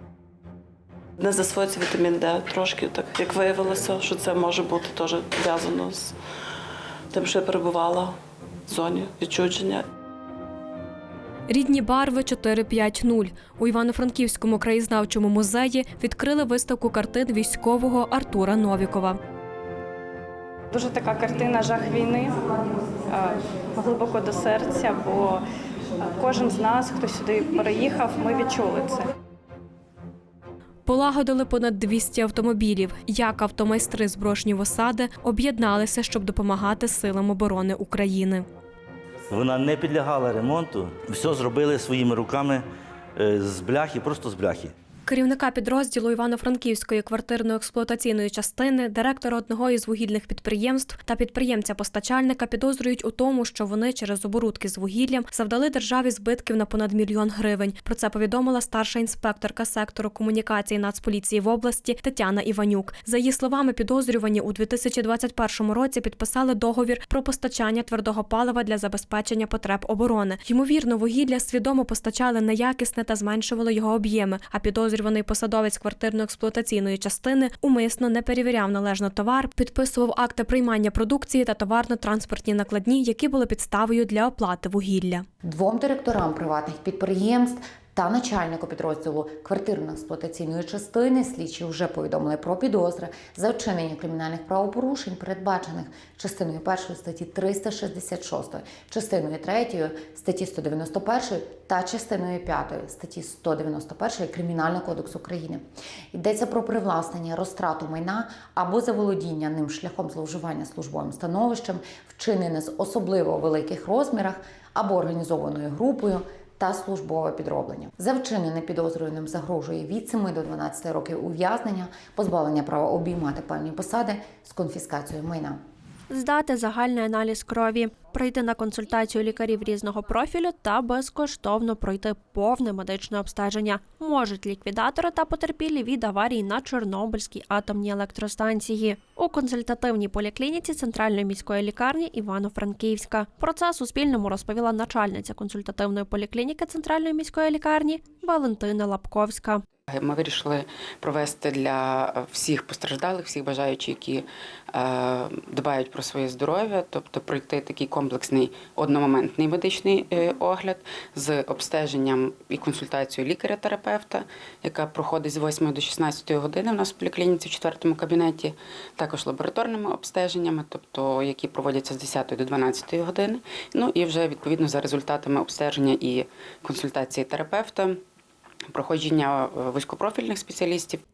Не засвоїться вітамін Д трошки, так як виявилося, що це може бути теж зв'язано з тим, що я перебувала в зоні відчудження. Рідні барви 450. У Івано-Франківському краєзнавчому музеї відкрили виставку картин військового Артура Новікова. Дуже така картина жах війни е, глибоко до серця, бо е, кожен з нас, хто сюди переїхав, ми відчули це. Полагодили понад 200 автомобілів. Як автомайстри з брошнів осади об'єдналися, щоб допомагати силам оборони України. Вона не підлягала ремонту, все зробили своїми руками е, з бляхи, просто з бляхи. Керівника підрозділу Івано-Франківської квартирно-експлуатаційної частини, директора одного із вугільних підприємств та підприємця-постачальника підозрюють у тому, що вони через оборудки з вугіллям завдали державі збитків на понад мільйон гривень. Про це повідомила старша інспекторка сектору комунікації Нацполіції в області Тетяна Іванюк. За її словами, підозрювані у 2021 році підписали договір про постачання твердого палива для забезпечення потреб оборони. Ймовірно, вугілля свідомо постачали неякісне та зменшували його об'єми. А підозрюваний посадовець квартирно-експлуатаційної частини умисно не перевіряв належно товар, підписував акти приймання продукції та товарно-транспортні накладні, які були підставою для оплати вугілля. Двом директорам приватних підприємств та начальнику підрозділу квартирно-експлуатаційної частини слідчі вже повідомили про підозри за вчинення кримінальних правопорушень, передбачених частиною 1 статті 366, частиною 3 статті 191 та частиною 5 статті 191 Кримінального кодексу України. Йдеться про привласнення, розтрату майна або заволодіння ним шляхом зловживання службовим становищем, вчинене з особливо великих розмірах або організованою групою та службове підроблення. За вчинене підозрюваним загрожує від 7 до 12 років ув'язнення, позбавлення права обіймати певні посади з конфіскацією майна. Здати загальний аналіз крові, прийти на консультацію лікарів різного профілю та безкоштовно пройти повне медичне обстеження. Можуть ліквідатори та потерпілі від аварії на Чорнобильській атомній електростанції у консультативній поліклініці центральної міської лікарні Івано-Франківська. Про це Суспільному розповіла начальниця консультативної поліклініки центральної міської лікарні Валентина Лапковська. Ми вирішили провести для всіх постраждалих, всіх бажаючих, які е, дбають про своє здоров'я, тобто пройти такий комплексний одномоментний медичний е, огляд з обстеженням і консультацією лікаря-терапевта, яка проходить з 8 до 16 години в нас в поліклініці в четвертому кабінеті, також лабораторними обстеженнями, тобто які проводяться з 10 до 12 години. Ну і вже відповідно за результатами обстеження і консультації терапевта проходження е, вузькопрофільних спеціалістів.